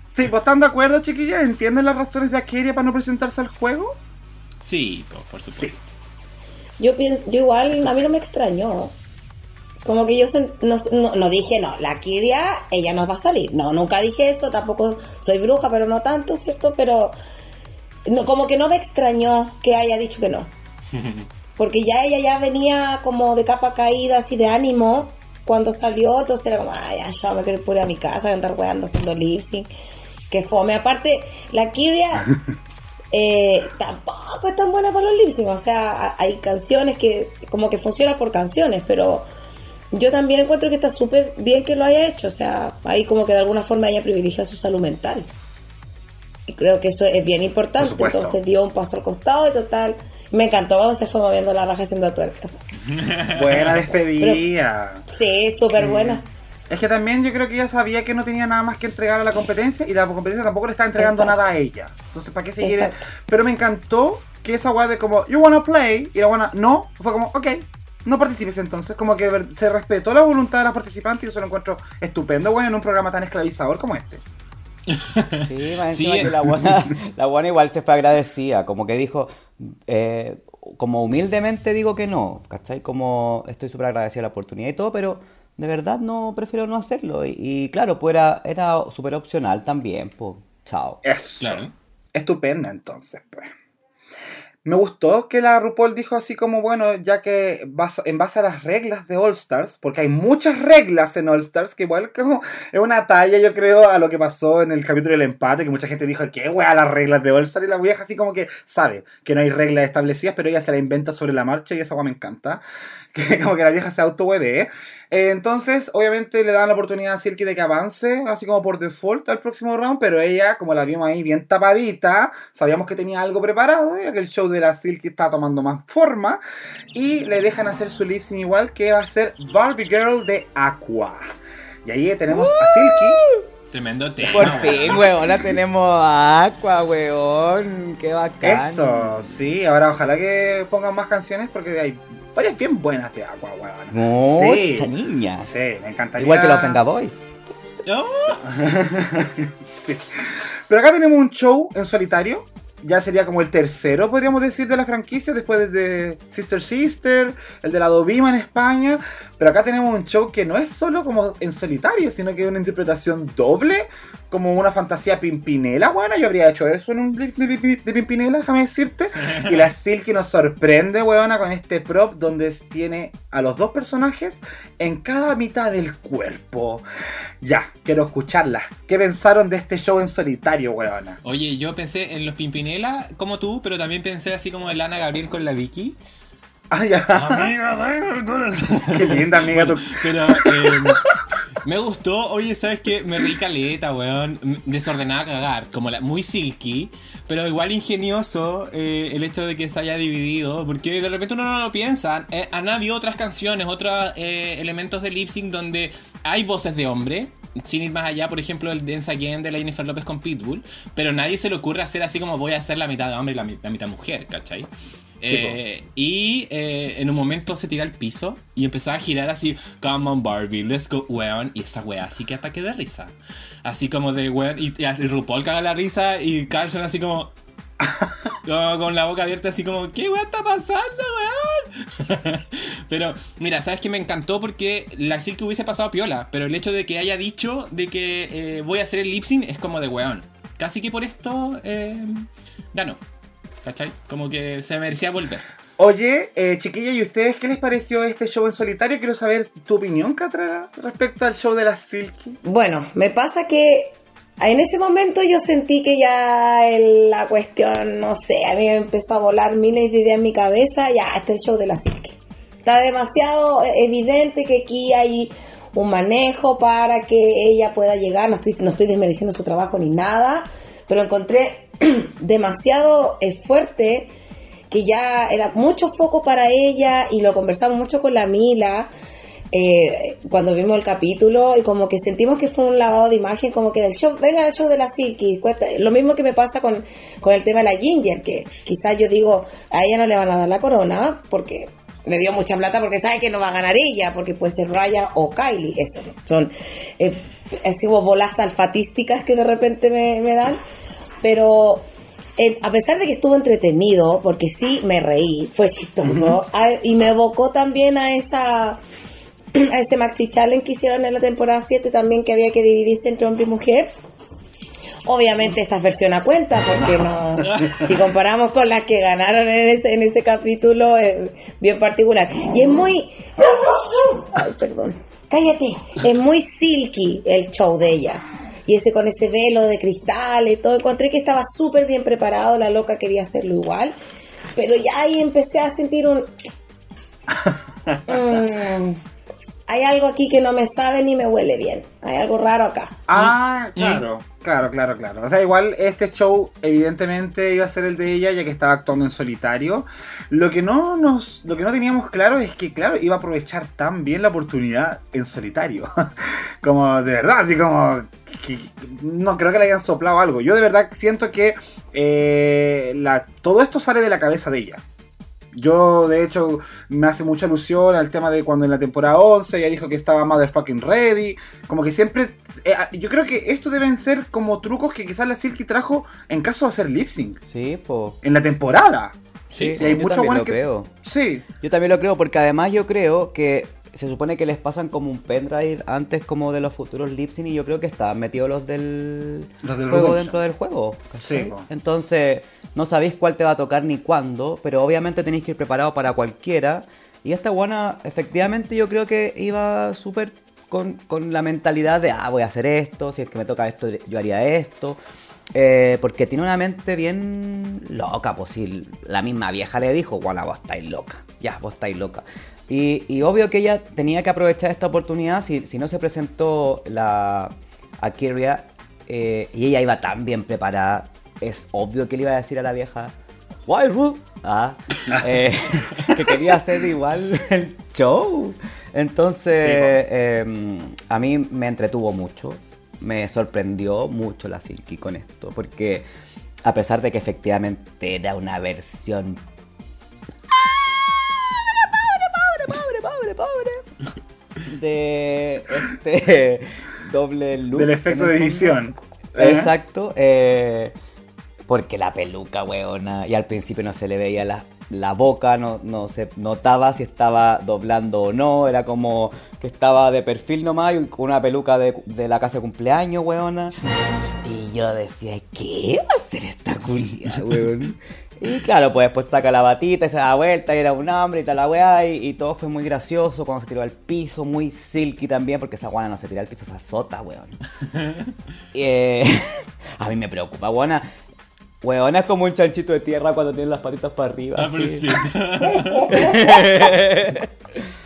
Sí, ¿vos están de acuerdo, chiquillas? ¿Entienden las razones de Akiria para no presentarse al juego? Sí, po, por supuesto. Yo pienso, yo igual, a mí no me extrañó. Como que yo sen- no, no- no dije, no, la Kiria, ella nos va a salir. No, nunca dije eso, tampoco soy bruja, pero no tanto, ¿cierto? Pero no, como que no me extrañó que haya dicho que no. Porque ya ella ya venía como de capa caída, así de ánimo, cuando salió, entonces era como, ay, ya, ya me quiero ir a mi casa, andar weando haciendo lip sync. Que fome. Aparte, la Kiria eh, tampoco es tan buena para los lip. O sea, hay canciones que como que funciona por canciones, pero yo también encuentro que está súper bien que lo haya hecho. O sea, ahí como que de alguna forma ella privilegia su salud mental. Y creo que eso es bien importante. Entonces dio un paso al costado y total. Me encantó cuando se fue moviendo la raja haciendo tuercas. Buena despedida. Sí, súper Sí. buena. Es que también yo creo que ella sabía que no tenía nada más que entregar a la competencia y la competencia tampoco le está entregando Exacto. nada a ella. Entonces, ¿para qué seguir? Exacto. Pero me encantó que esa weá de como, you wanna play, y la buena, no, fue como, ok, no participes entonces. Como que se respetó la voluntad de las participantes y eso lo encuentro estupendo, bueno, en un programa tan esclavizador como este. Sí, más Sí. encima que la buena, la buena igual se fue agradecida, como que dijo, eh, como humildemente digo que no, ¿cachai? Como estoy súper agradecida la oportunidad y todo, pero de verdad no prefiero no hacerlo. Y, y claro, pues era, era súper opcional también, pues, chao. Eso. Claro. Estupenda entonces, pues. Me gustó que la RuPaul dijo así como, bueno, ya que bas- en base a las reglas de All Stars, porque hay muchas reglas en All Stars, que igual como es una talla, yo creo, a lo que pasó en el capítulo del empate, que mucha gente dijo, qué wea las reglas de All Stars, y la vieja así como que sabe que no hay reglas establecidas, pero ella se la inventa sobre la marcha y esa wea me encanta. Que como que la vieja se auto Entonces, obviamente le dan la oportunidad a Silky de que avance, así como por default al próximo round, pero ella, como la vimos ahí bien tapadita, sabíamos que tenía algo preparado, ya show de la Silky está tomando más forma, y le dejan hacer su lip sync igual, que va a ser Barbie Girl de Aqua. Y ahí tenemos a Silky. Tremendo tema. Por fin, weón, la tenemos a Aqua, weón, qué bacán. Eso, sí, ahora ojalá que pongan más canciones porque hay varias bien buenas de Aqua, weón. Mucha niña. Sí, me encantaría. Igual que los Venga Boys. Oh, Sí. Pero acá tenemos un show en solitario. Ya sería como el tercero, podríamos decir, de la franquicia, después de Sister Sister, el de la Dovima en España. Pero acá tenemos un show que no es solo como en solitario, sino que es una interpretación doble, como una fantasía pimpinela. Bueno, yo habría hecho eso en un clip de, de- de pimpinela, déjame decirte. Y la Silky nos sorprende, weona, con este prop donde tiene a los dos personajes en cada mitad del cuerpo. Ya, quiero escucharlas. ¿Qué pensaron de este show en solitario, weona? Oye, yo pensé en los Pimpinela como tú, pero también pensé así como en Lana Gabriel con la Vicky. Ah, ya. Amiga, dame el corazón. Qué linda, amiga. tu- Pero eh, me gustó, oye, ¿sabes qué? Me reí caleta, weón. Desordenada cagar, como la, muy silky, pero igual ingenioso eh, el hecho de que se haya dividido, porque de repente uno no lo piensa. Eh, han habido otras canciones, otros eh, elementos de lip sync donde hay voces de hombre. Sin ir más allá, por ejemplo, el Dance Again de la Jennifer López con Pitbull. Pero nadie se le ocurre hacer así como voy a hacer la mitad de hombre y la, la mitad mujer, ¿cachai? Eh, y eh, en un momento se tira al piso y empezaba a girar así, come on Barbie, let's go, weón. Y esa wea así que ataque de risa. Así como de weón. Y, y RuPaul caga la risa y Carlson así como, como con la boca abierta así como, ¿qué wea está pasando, weón? pero mira, ¿sabes qué me encantó? Porque la Silky hubiese pasado piola, pero el hecho de que haya dicho de que eh, voy a hacer el lip sync es como de weón. Casi que por esto ganó. ¿Cachai? Como que se merecía volver. Oye, eh, chiquilla, ¿y ustedes qué les pareció este show en solitario? Quiero saber tu opinión, Catra, respecto al show de la Silky. Bueno, me pasa que en ese momento yo sentí que ya el- la cuestión, no sé, a mí me empezó a volar miles de ideas en mi cabeza, ya, este es el show de la Silky. Está demasiado evidente que aquí hay un manejo para que ella pueda llegar, no estoy, no estoy desmereciendo su trabajo ni nada, pero encontré demasiado eh, fuerte que ya era mucho foco para ella y lo conversamos mucho con la Mila eh, cuando vimos el capítulo y como que sentimos que fue un lavado de imagen, como que era el show, venga el show de la Silky, cuesta- lo mismo que me pasa con, con el tema de la Ginger, que quizás yo digo, a ella no le van a dar la corona porque le dio mucha plata porque sabe que no va a ganar ella, porque puede ser Raya o Kylie, eso son eh, así como bolas alfatísticas que de repente me dan, pero eh, a pesar de que estuvo entretenido, porque sí me reí, fue chistoso, a- y me evocó también a esa a ese Maxi Challenge que hicieron en la temporada 7 también que había que dividirse entre hombre y mujer. Obviamente esta es versión a cuenta, porque no, si comparamos con las que ganaron en ese, en ese capítulo, es bien particular. Y es muy... Ay, perdón. Cállate. Es muy silky el show de ella. Y ese con ese velo de cristal y todo. Encontré que estaba súper bien preparado, la loca quería hacerlo igual. Pero ya ahí empecé a sentir un... Mm, hay algo aquí que no me sabe ni me huele bien. Hay algo raro acá. Ah, claro, claro, claro, claro. O sea, igual este show evidentemente iba a ser el de ella ya que estaba actuando en solitario. Lo que no nos, lo que no teníamos claro es que, claro, iba a aprovechar tan bien la oportunidad en solitario. como de verdad, así como que- no creo que le hayan soplado algo. Yo de verdad siento que eh, la, todo esto sale de la cabeza de ella. Yo, de hecho, me hace mucha alusión al tema de cuando en la temporada 11 ella dijo que estaba motherfucking ready. Como que siempre. eh, yo creo que esto deben ser como trucos que quizás la Silky trajo en caso de hacer lip sync. Sí, po. En la temporada. Sí, Sí, hay yo muchos también lo que- creo. Sí. Yo también lo creo, porque además yo creo que se supone que les pasan como un pendrive antes como de los futuros lip sync y yo creo que estaban metidos los del, Los del juego Redemption. dentro del juego. ¿cachai? Sí, po. Entonces, no sabéis cuál te va a tocar ni cuándo, pero obviamente tenéis que ir preparado para cualquiera. Y esta buena, efectivamente, yo creo que iba súper con, con la mentalidad de, ah, voy a hacer esto, si es que me toca esto, yo haría esto. Eh, porque tiene una mente bien loca, pues si la misma vieja le dijo, bueno, vos estáis loca, ya, vos estáis loca. Y, y obvio que ella tenía que aprovechar esta oportunidad, si, si no se presentó la a Kyria eh, y ella iba tan bien preparada, es obvio que le iba a decir a la vieja, Why Ruth? Ah, eh, que quería hacer igual el show. Entonces, Sí, eh, a mí me entretuvo mucho, me sorprendió mucho la Silky con esto, porque a pesar de que efectivamente era una versión... pobre, pobre, de este doble look. Del efecto de edición. ¿Eh? Exacto, eh, porque la peluca, weona, y al principio no se le veía la, la boca, no, no se notaba si estaba doblando o no, era como que estaba de perfil nomás y con una peluca de, de la casa de cumpleaños, weona. Y yo decía, ¿qué va a hacer esta culia, weón? Y claro, pues después saca la batita y se da vuelta y era un hombre y tal la weá y, y todo fue muy gracioso cuando se tiró al piso, muy silky también porque esa guana no se tira al piso, se azota, weón. Eh, a mí me preocupa, weona. Weona es como un chanchito de tierra cuando tiene las patitas para arriba. Ah, así.